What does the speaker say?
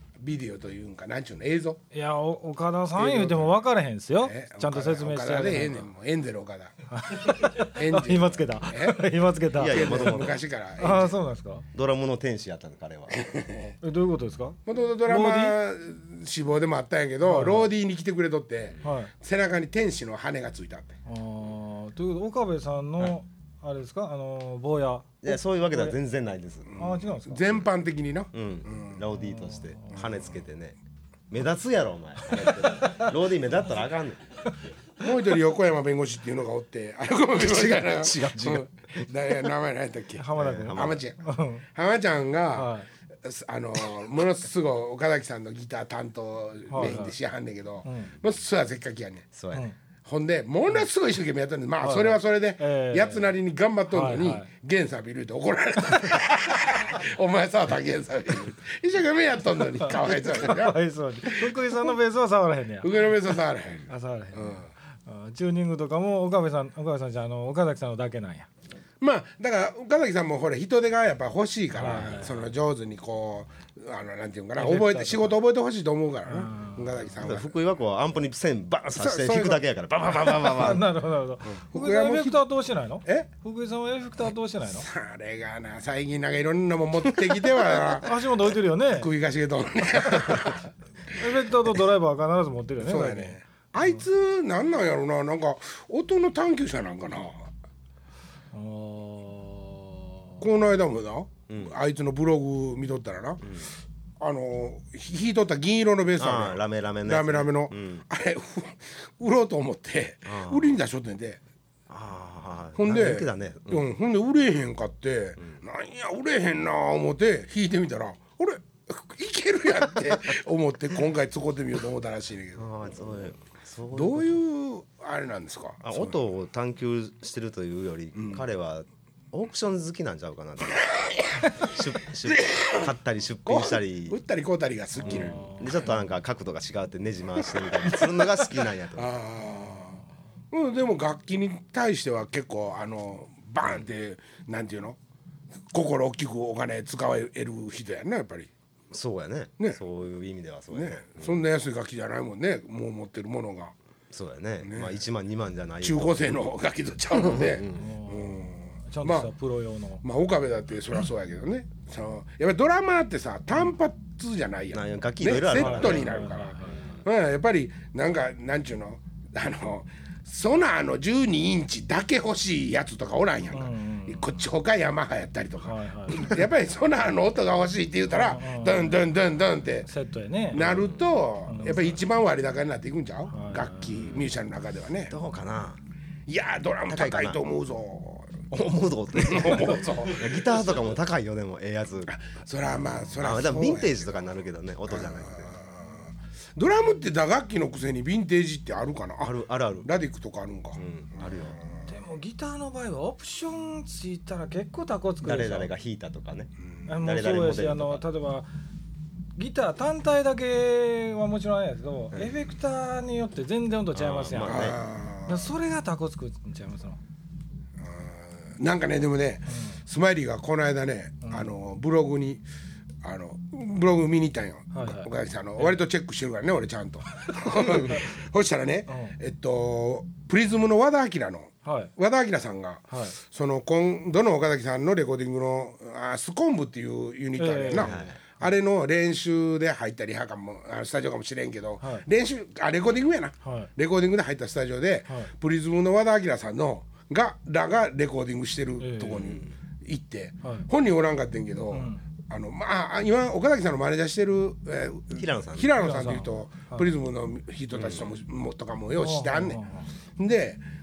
ビデオというんかなんちゅうの映像いやお岡田さん言うても分からへんですよねちゃんと説明してや岡田らでええへんねとんもうエンゼル岡田エ ンあゼル今つけたえ今つけたいやいやもともと昔からエンゼルああそうなんですかドラムの天使やったの彼は。え どういうことですかもともとドラマー志望でもあったんやけど、ローディーに来てくれとって、はい背中に天使の羽がついたってあーということで岡部さんのあれですかあの坊やいやそういうわけでは全然ないです。あー違うんですか全般的にな、うん。ラオディとして羽つけてね。目立つやろお前。 ローディ目立ったらあかんねん。もう一人横山弁護士っていうのがおってあ横山弁護士がな違う違ううん誰や名前何やったっけ浜田君浜ちゃん浜ちゃんが、すあのものすごい岡崎さんのギター担当メインでしはんねんけど、ものすごいせっかきやねんそうやね。ほんでものすごい一生懸命やったんでまあそれはそれで、ええやつなりに頑張っとんのに、はいはいゲンサビルって怒られた お前さあゲンサビル一生懸命やっとんの にかわいそうに かなわいそうに福井さんのベースは触らへんねや上の目さ触らへんあ触らへん、あーチューニングとかも岡部さん岡部さんじゃああの岡崎さんのだけなんやまあだから岡崎さんもほら人手がやっぱ欲しいから、その上手にこうあのなんていうんかな覚えて仕事覚えてほしいと思うからな岡崎さんは福井はこうアンプに線バーン刺そしそて弾ういうこくとだけやからバンバンバンバンバンバンあなるほどなるほど福井さんエフェクター通してないのえ 福井さんはエフェクター通してないのあれがな最近なんかいろんなもん持ってきては な足元置いてるよねエフ首かしげとんねェクターとドライバーは必ず持ってるよねそうやね。あいつなんなんやろな、なんか音の探求者なんかな。あーこの間もな、あいつのブログ見とったらな、あのひ弾いとった銀色のベースあるやあんーラメラメのやラつメねラメの、あれ う売ろうと思って売りに出しとってんで。ああほんなでか人気だねうんほんで売れへんかって、なんや売れへんな思って弾いてみたら俺いけるやんって思って今回使ってみようと思ったらしいねんだけどああそういうそういうどういうあれなんですかあ音を探求してるというより、彼はオークション好きなんちゃうか な出出買ったり出品したり 打ったりこうたりが好きなのでちょっとなんか角度が違うってねじ回してみたりするのが好きなんやとああうんでも楽器に対しては結構あのバーンってなんていうの心大きくお金使える人やんなやっぱりそうやねねそういう意味ではそうやねねそんな安い楽器じゃないもんねもう持ってるものがそうやねまあ1万2万じゃない中高生の楽器とちゃうもんねちゃんとしまたプロ用の、まあ岡部だってそりゃそうやけどねそのやっぱりドラマーってさ単発じゃないやんなんや楽器いねろいろあるからねセットになるから、うん、やっぱりなんかなんちゅうのあのソナーの12インチだけ欲しいやつとかおらんやんか、こっち他ヤマハやったりとか、はいはやっぱりソナーの音が欲しいって言ったらドンドンドンドンってセットやねなるとやっぱり一番割高になっていくんちゃう、楽器ミュージシャンの中ではねどうかないやードラム高いと思うぞ思うぞって思うぞいやギターとかも高いよでもええやつ そらまあそらあそうでやもヴィンテージとかになるけどね音じゃなくてドラムって打楽器のくせにヴィンテージってあるかなあるあるあるラディックとかあるんか、うんあるよでもギターの場合はオプションついたら結構タコつくでし誰ょ々が弾いたとかねあもう誰々そうやモデルとかしあの例えばギター単体だけはもちろんあれやけど、エフェクターによって全然音違いますやん、あーまだかねあーらそれがタコつくんちゃいますのなんかねでもね、スマイリーがこの間ね、あのブログにあのブログ見に行ったんよ、はいはいおかげさんあの割とチェックしてるからね俺ち ゃんと そしたらね、えっとプリズムの和田明のはい和田明さんが、はいその今度の岡崎さんのレコーディングのあスコンブっていうユニットあるやんな、ええあれの練習で入ったリハかもあスタジオかもしれんけど、はい練習あレコーディングやな、はいレコーディングで入ったスタジオで、はいプリズムの和田明さんのがらがレコーディングしてるとこに行って、はい本人おらんかってんけど、あのまあ今岡崎さんのマネージャーしてる、えー平野さん平野さんっていうとプリズムの人たちとも,、もとかもよう知ってあんねうんうんん。で